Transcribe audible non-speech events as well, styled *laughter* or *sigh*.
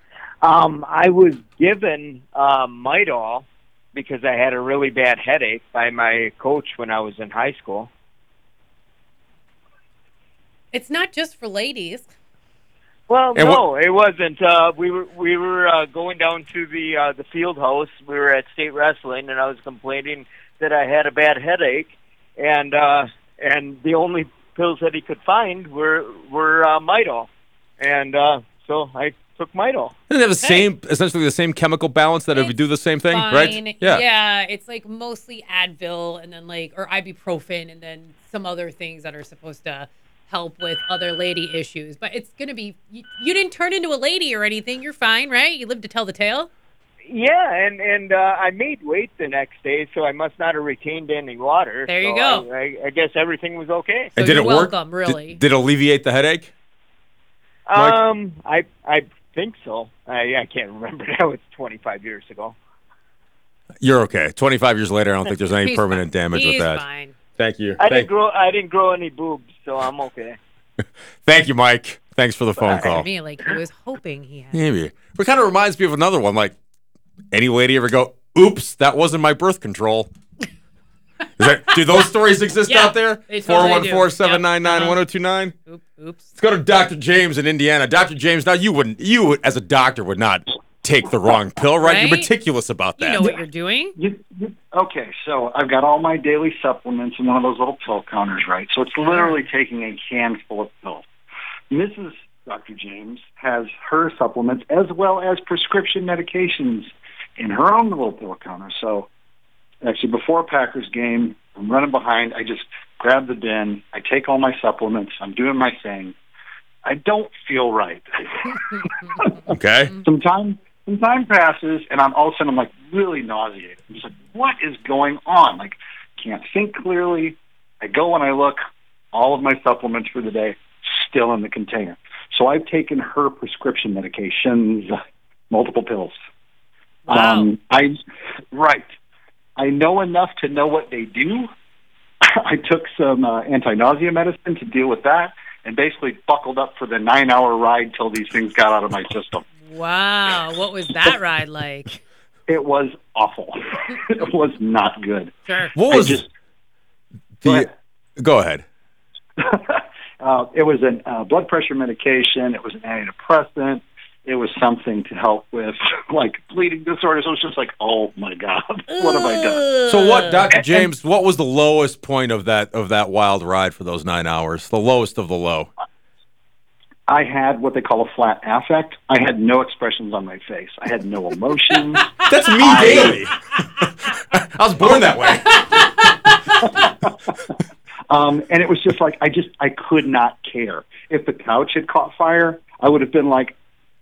Um, I was given uh, Midol because I had a really bad headache by my coach when I was in high school. It's not just for ladies. Well, And no, it wasn't. Uh, we were we were uh, going down to the uh, the field house. We were at state wrestling, and I was complaining that I had a bad headache, and uh, and the only pills that he could find were were uh, Midol, and uh, so I took Midol. Doesn't it have the same, essentially the same chemical balance that if you do the same thing, Fine. right? Yeah. It's like mostly Advil and then like, or ibuprofen and then some other things that are supposed to help with other lady issues. But it's going to be, you, you didn't turn into a lady or anything. You're fine, right? You live to tell the tale. Yeah, and and uh, I made weight the next day, so I must not have retained any water. There you So go. I, I, I guess everything was okay. So And did you're it work? welcome, Did- really. Did, it alleviate the headache? Mike? Um, I I think so. I I can't *laughs* remember. That was 25 years ago. You're okay. 25 years later, I don't think there's any *laughs* He's permanent fine. damage He's with that. fine. Thank you. I didn't Thank, grow I didn't grow any boobs, so I'm okay. thank you, Mike. Thanks for the phone call. Me, like he was hoping he had. Maybe. But it kind of reminds me of another one. Like, any lady ever go, oops, that wasn't my birth control? Is that, do those stories exist *laughs* Yeah, out there? they totally do. Uh-huh. 414 799 1029. Oop, oops. Let's go to Dr. James in Indiana. Dr. James, now you wouldn't, you would- as a doctor would not take the wrong pill, right? You're Right? meticulous about that. You know what you're doing. You, you, okay, so I've got all my daily supplements in one of those little pill counters, right? So it's literally taking a handful of pills. Mrs. Dr. James has her supplements as well as prescription medications in her own little pill counter. So actually, before a Packers game, I'm running behind. I just grab the bin. I take all my supplements. I'm doing my thing. I don't feel right. *laughs* okay. some time some time passes and I'm all of a sudden I'm like really nauseated. I'm just like, what is going on? Like can't think clearly. I go and I look, all of my supplements for the day still in the container. So I've taken her prescription medications, uh, multiple pills. Wow. Um, I right. I know enough to know what they do. *laughs* I took some uh, anti-nausea medicine to deal with that, and basically buckled up for the nine-hour ride till these things got out of my system. Wow. What was that ride like? It was awful. *laughs* it was not good. Sure. *laughs* What was I just the. go ahead. Go ahead. *laughs* uh, it was a uh, blood pressure medication. It was an antidepressant. It was something to help with *laughs* like bleeding disorders. It was just like, oh my god, *laughs* what have I done? So Uh, what, Dr. James? What was the lowest point of that of that wild ride for those nine hours? The lowest of the low. I had what they call a flat affect. I had no expressions on my face. I had no emotions. That's me daily. *laughs* I was born that way. Um, and it was just like I just I could not care. If the couch had caught fire, I would have been like,